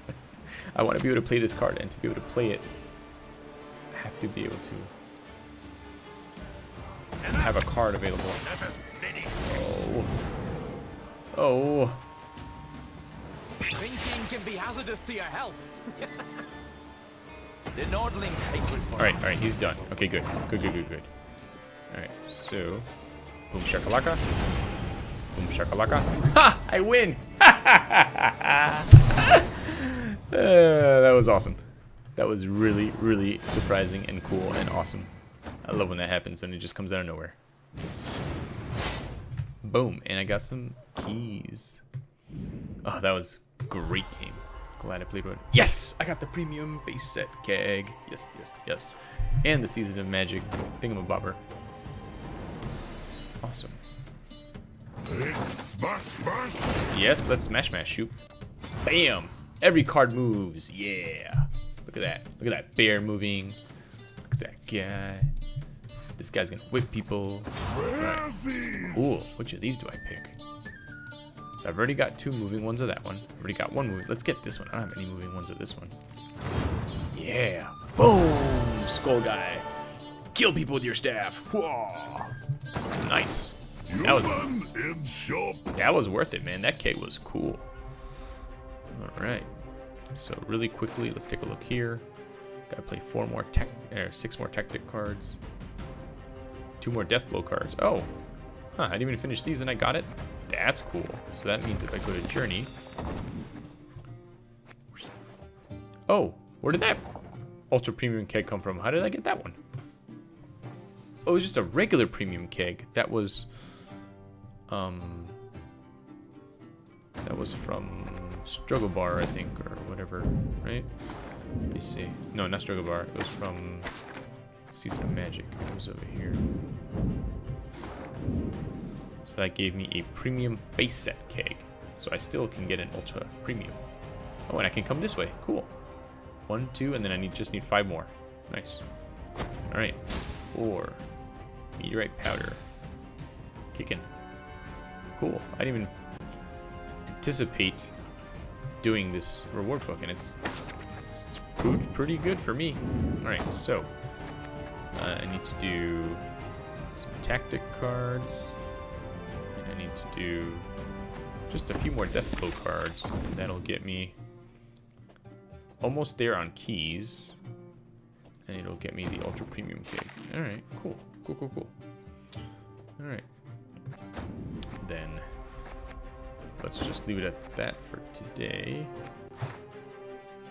I want to be able to play this card, and to be able to play it, I have to be able to have a card available. Oh. Oh. Thinking can be hazardous to your health. the Nordlings hatred for Alright, alright, he's done. Okay, good. Good, good, good, good. Alright, so. Boom shakalaka. Boom shakalaka. Ha! I win! Uh, that was awesome. That was really, really surprising and cool and awesome. I love when that happens and it just comes out of nowhere. Boom, and I got some keys. Oh, that was great game. Glad I played with. Yes, I got the premium base set keg. Yes, yes, yes, and the season of magic thingamabobber. Awesome. Smash, smash. Yes, let's smash, smash, shoot. Bam! Every card moves. Yeah. Look at that. Look at that bear moving. Look at that guy. This guy's gonna whip people. These? Ooh, which of these do I pick? So I've already got two moving ones of that one. I've already got one moving. Let's get this one. I don't have any moving ones of this one. Yeah. Boom! Skull guy. Kill people with your staff. Whoa. Nice. That was that was worth it, man. That keg was cool. All right. So really quickly, let's take a look here. Got to play four more tech, or six more tactic cards. Two more death blow cards. Oh, huh, I didn't even finish these and I got it. That's cool. So that means if I go to journey. Oh, where did that ultra premium keg come from? How did I get that one? Oh, it was just a regular premium keg. That was, um, that was from Struggle Bar, I think, or whatever, right? Let me see. No, not Struggle Bar. It was from Season of Magic. Was over here. So that gave me a premium base set keg. So I still can get an ultra premium. Oh, and I can come this way. Cool. One, two, and then I need just need five more. Nice. All right. Four. Meteorite powder. Kicking. Cool. I didn't even anticipate doing this reward book, and it's, it's pretty good for me. All right, so uh, I need to do some tactic cards, and I need to do just a few more death blow cards. That'll get me almost there on keys, and it'll get me the ultra premium keg. All right, cool, cool, cool, cool. All right, then let's just leave it at that for today.